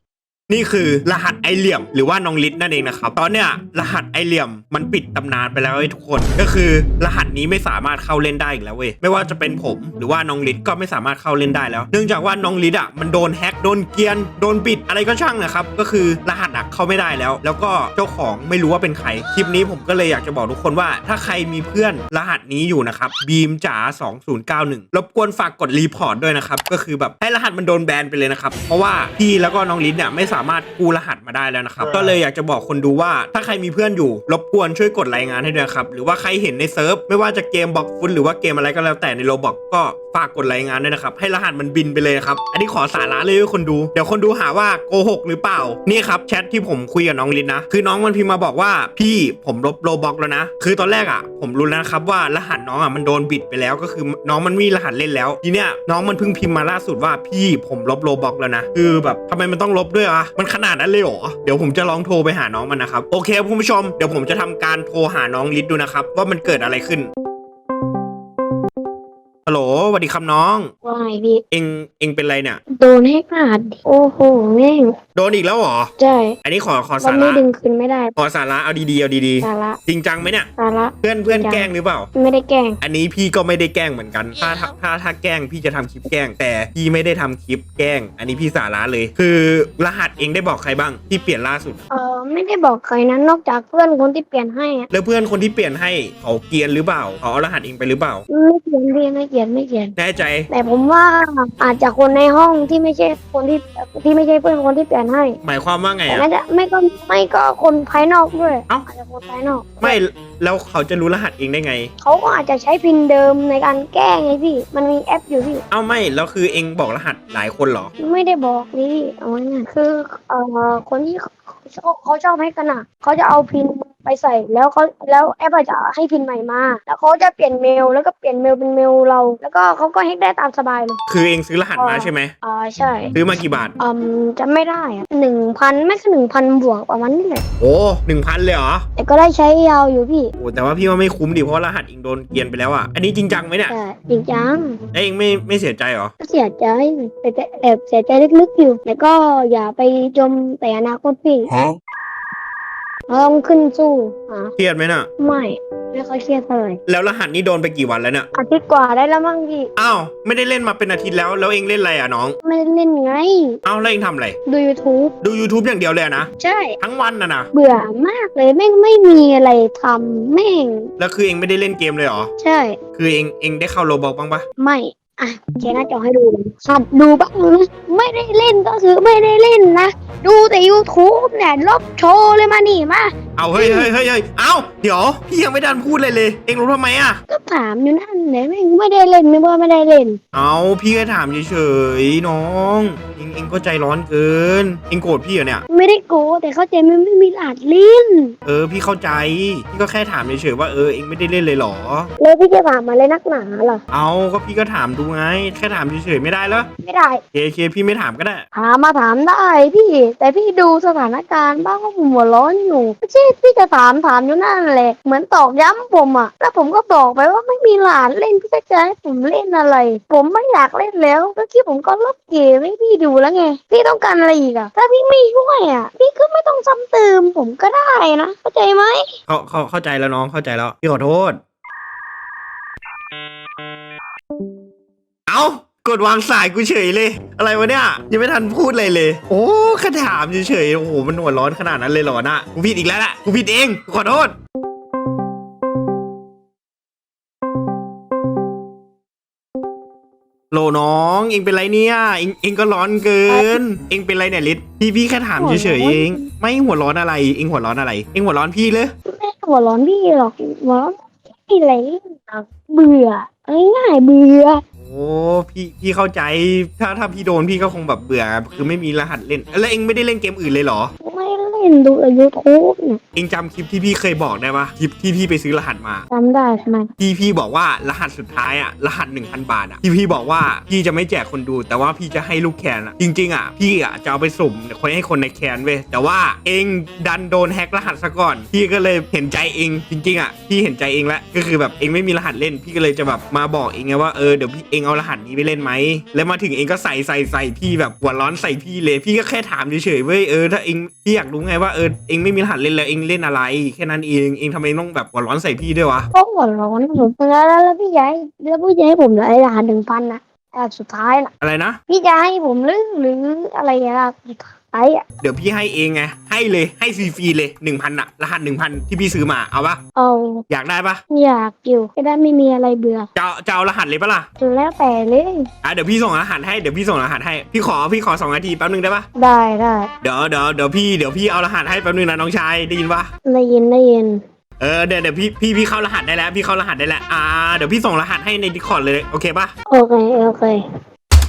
นี่คือรหัสไอเหลี่ยมหรือว่าน้องลิศนั่นเองนะครับ ตอนเนี้ยรหัสไอเหลี่ยมมันปิดตำนานไปแล้วเว้ยทุกคน ก็คือรหัสนี้ไม่สามารถเข้าเล่นได้อีกแล้วเว้ย ไม่ว่าจะเป็นผมหรือว่าน้องลิศก็ไม่สามารถเข้าเล่นได้แล้ว เนื่องจากว่าน้องลิศอะมันโดนแฮ็กโดนเกรียนโดนปิดอะไรก็ช่างนะครับ ก็คือรหัสอะเข้าไม่ได้แล้ว แล้วก็เจ้าของไม่รู้ว่าเป็นใคร คลิปนี้ผมก็เลยอยากจะบอกทุกคนว่า ถ้าใครมีเพื่อนรหัสนี้อยู่นะครับบีมจ๋า2091รบกวนฝากกดรีพอร์ตด้วยนะครับ ก็คือแบบให้รหัสมันโดนแบนไปเลยนะครับ เพราะว่าพี่แล้วก็น้องลิศเนี่ยไม่สามารถกู้รหัสมาได้แล้วนะครับ ก็เลยอยากจะบอกคนดูว่าถ้าใครมีเพื่อนอยู่ รบกวนช่วยกดรายงานให้ด้วยนะครับ หรือว่าใครเห็นในเซิร์ฟไม่ว่าจะเกมบอกฟุตหรือว่าเกมอะไรก็แล้วแต่ในโรบอกก็ฝากกดรายงานด้วยนะครับ ให้รหัสมันบินไปเลยนะครับ อันนี้ขอสาระเลยให้คนดู เดี๋ยวคนดูหาว่าโกหกหรือเปล่า นี่ครับแชทที่ผมคุยกับน้องลินนะ คือน้องมันพิมพ์มาบอกว่าพี่ผมลบโรบอกแล้วนะ คือตอนแรกอะ ผมรู้แล้วนะครับว่ารหัสน้องอะมันโดนบิดไปแล้วก็คือน้องมันมีรหัสเล่นแล้ว ทีเนี้ยน้องมันเพิ่งพิมพ์มาล่าสุดว่าพี่ผมลบโรบอกแล้วนะ คือแบบทำไมมันต้องลบด้วยอะมันขนาดนั้นเลยเหรอ เดี๋ยวผมจะลองโทรไปหาน้องมันนะครับ โอเคคุณผู้ชม เดี๋ยวผมจะทำการโทรหาน้องลิศดูนะครับ ว่ามันเกิดอะไรขึ้น วัสดีครับน้องว่าไงพี่เองเองเป็นไรเนี่ย โดนให้ขาดดิโอ้โหแม่งโดนอีกแล้วเหรอ ใช่อันนี้ขอขอวัสานนี้ระดึงคืนไม่ได้ขอสาระเอาดีๆเอาดีสาระๆจริงจังไหมเนี่ย สาระเพื่อนเพื่อนแกล้งหรือเปล่า ไม่ได้แกล้งอันนี้พี่ก็ไม่ได้แกล้งเหมือนกัน ถ้าถ้าถ้าถ้าแกล้งพี่จะทำคลิปแกล้ง แต่พี่ไม่ได้ทำคลิปแกล้ง อันนี้พี่สาระเลย คือรหัสเองได้บอกใครบ้างที่เปลี่ยนล่าสุด เออ ไม่ได้บอกใครนะนอกจากเพื่อนคนที่เปลี่ยนให้อะแล้วเพื่อนคนที่เปลี่ยนให้เขาเกรียนหรือเปล่าเขาเอารหัสเองไปหรือเปล่า ไม่เขียนพี่ไม่เขียนไม่เขียน แน่ใจ แต่ผมว่าอาจจะคนในห้องที่ไม่ใช่คนที่ที่ไม่ใช่เพื่อนคนที่เปลี่ยนให้หมายความว่าไงแต่อะน่าจะไม่ก็ไม่ก็คนภายนอกด้วยเอ้า อาจจะคนภายนอกไม่แล้วเขาจะรู้รหัสเองได้ไง เขาก็อาจจะใช้พินเดิมในการแก้ไงพี่ มันมีแอปอยู่พี่ เอ้าไม่แล้วคือเองบอกรหัสหลายคนเหรอ ไม่ได้บอกนี่พี่เอาไว้ง่ายๆคือเอ่อคนที่ เขาชอบให้กันอะเขาจะเอาพิน ไปใส่แล้วเขาแล้วแอปอะจะให้พินใหม่มา แล้วเขาจะเปลี่ยนเมลแล้วก็เปลี่ยนเมลเป็นเมลเรา แล้วก็เขาก็แฮกได้ตามสบายเลยคือเองซื้อรหัสมาใช่ไหมอ่าใช่ซื้อมากี่บาทอืมจะไม่ได้อะหนึ่งพันไม่ก็หนึ่งพันบวกประมาณนี้แหละโอ้หนึ่งพันเลยเหรอแต่ก็ได้ใช้ยาวอยู่พี่โอ้แต่ว่าพี่ว่าไม่คุ้มดิเพราะว่ารหัสเองโดนเกรียนไปแล้วอะอันนี้จริงจังไหมเนี่ยแต่จริงจังแล้วเองไม่ไม่เสียใจเหรอก็เสียใจแต่แต่แอบเสียใจลึกๆอยู่แต่ก็อย่าไปจมแต่อนาคตพี่ เราต้องขึ้นสู้อะเครียดไหมน่ะ ไม่ไม่ค่อยเครียดเท่าไหร่แล้วรหัสนี้โดนไปกี่วันแล้วเนี่ยอาทิตย์กว่าได้แล้วมั้งพี่อ้าวไม่ได้เล่นมาเป็นอาทิตย์แล้วแล้วเองเล่นอะไรอะน้องไม่ได้เล่นไงอ้าวแล้วเองทำอะไรดู YouTube ดู YouTube อย่างเดียวเลยอะนะใช่ ทั้งวันน่ะนะเบื่อมากเลยแม่งไม่มีอะไรทำแม่ง แล้วคือเองไม่ได้เล่นเกมเลยเหรอใช่ คือเองเองได้เข้าโรบอกบ้างปะไม่อะแชร์หน้าจอให้ดูเลยหัดดูบ้างนะไม่ได้เล่นก็คือไม่ได้เล่นนะ ดูแต่ YouTube เนี่ยลบโชว์เลยมานี่มาเอาเฮ้ยเฮ้ยเฮ้ยเฮ้ยเอ้าเดี๋ยว พี่ยังไม่ดันพูดเลยเลย เองรู้ทำไมอะ ก็ถามอยู่นั่นแหละแม่งไม่ได้เล่นไม่ว่าไม่ได้เล่น เอาพี่แค่ถามเฉยๆน้องเองเองก็ใจร้อนเกิน เองโกรธพี่เหรอเนี่ย ไม่ได้โกรธแต่เข้าใจมันไม่มีหลาดลิ้นเออพี่เข้าใจพี่ก็แค่ถามเฉยๆว่าเออเองไม่ได้เล่นเลยเหรอแล้วพี่จะถามมาเลยนักหนาล่ะเอาก็พี่ก็ถามดูไง แค่ถามเฉยๆไม่ได้เหรอไม่ได้เคเคพี่ไม่ถามก็ได้ ถามมาถามได้พี่ แต่พี่ดูสถานการณ์บ้างว่าผมหัวร้อนอยู่ไม่ใช่พี่จะถามถามอยู่นั่นแหละ เหมือนตอกย้ำผมอะแล้วผมก็บอกไปว่าไม่มีหลานเล่นพี่ก็จะให้ผมเล่นอะไร ผมไม่อยากเล่นแล้วก็คิดผมก็ลบเกมให้พี่ดูแล้วไง พี่ต้องการอะไรอีกอะถ้าพี่ไม่ช่วยอะพี่ก็ไม่ต้องซ้ำเติมผมก็ได้นะ เข้าใจไหม เขาเขาเข้าใจแล้วน้องเข้าใจแล้วพี่ขอโทษ เอา กดวางสายกูเฉยเลย อะไรวะเนี่ยยังไม่ทันพูดเลยเลย โอ้ค่ถามเฉยๆโอ้โหมันหัวร้อนขนาดนั้นเลยเหรอนะกูผิดอีกแล้วแหละกูผิดเองกูขอโทษโลน้อง เองเป็นไรเนี่ยเองเองก็ร้อนเกิน เองเป็นไรเนี่ยลิศพี่พี่แค่ถามเฉยๆเอง ไม่หัวร้อนอะไร เองหัวร้อนอะไร เองหัวร้อนพี่เลยไม่หัวร้อนพี่หรอกหัวร้อนพี่อะไรเบื่อง่ายเบื่อ พี่พี่เข้าใจถ้าถ้าพี่โดนพี่ก็คงแบบเบื่อ คือไม่มีรหัสเล่นแล้วเองไม่ได้เล่นเกมอื่นเลยเหรอ เล่นล่นดูในยูทูบเนี่ยเองจำคลิปที่พี่เคยบอกได้ปะคลิปที่พี่ไปซื้อรหัสมา จำได้ใช่ไหมที่พี่บอกว่ารหัสสุดท้ายอะรหัส 1,000 บาทอะที่พี่บอกว่าพี่จะไม่แจกคนดู แต่ว่าพี่จะให้ลูกแคนอะจริง ๆอะพี่อะจะเอาไปสุ่มคนให้คนในแคนเว้ยแต่ว่าเองดันโดนแฮกรหัสซะก่อน พี่ก็เลยเห็นใจเองจริง ๆอะพี่เห็นใจเองแล้วก็คือแบบเองไม่มีรหัสเล่น พี่ก็เลยจะแบบมาบอกเองไงว่าเออเดี๋ยวพี่เองเอารหัสนี้ไปเล่นไหมแล้วมาถึงเองก็ใส่ใส่ใส่พี่แบบหัวร้อนใส่พี่เลย พี่ก็แค่ถามเฉยๆเว้ยเออถ้าเองพี่อยากรู้ไงว่าเออเองไม่มีรหัสเล่นแล้วเองเล่นอะไร แค่นั้นเองเองทำไมต้องแบบหัวร้อนใส่พี่ด้วยวะ ก็หัวร้อนผมแล้วแล้วพี่ยายแล้วพี่ยายผมเหลือไอ้รหัสหนึ่งพันนะ รหัสสุดท้ายน่ะอะไรนะ พี่จะให้ผมหรือหรืออะไรอะรหัสสุดท้ายอะเดี๋ยวพี่ให้เองไง ให้เลย ให้ฟรีๆเลยหนึ่งพันอะรหัสหนึ่งพันที่พี่ซื้อมา เอาปะเอาอยากได้ปะอยากอยู่จะได้ไม่มีอะไรเบื่อจะเอาจะเอารหัสเลยปะล่ะ แล้วแต่เลยอะเดี๋ยวพี่ส่งรหัสให้ เดี๋ยวพี่ส่งรหัสให้ พี่ขอ พี่ขอสองนาทีแป๊บนึงได้ปะได้ได้เดี๋ยวเดี๋ยวเดี๋ยวพี่ เดี๋ยวพี่เอารหัสให้แป๊บนึงนะน้องชาย ได้ยินปะได้ยินได้ยิน เออเดี๋ยวเดี๋ยวพี่พี่พี่เข้ารหัสได้แล้ว พี่เข้ารหัสได้แล้วอ่าเดี๋ยวพี่ส่งรหัสให้ในดิคอร์ดเลยโอเคปะโอเคโอเค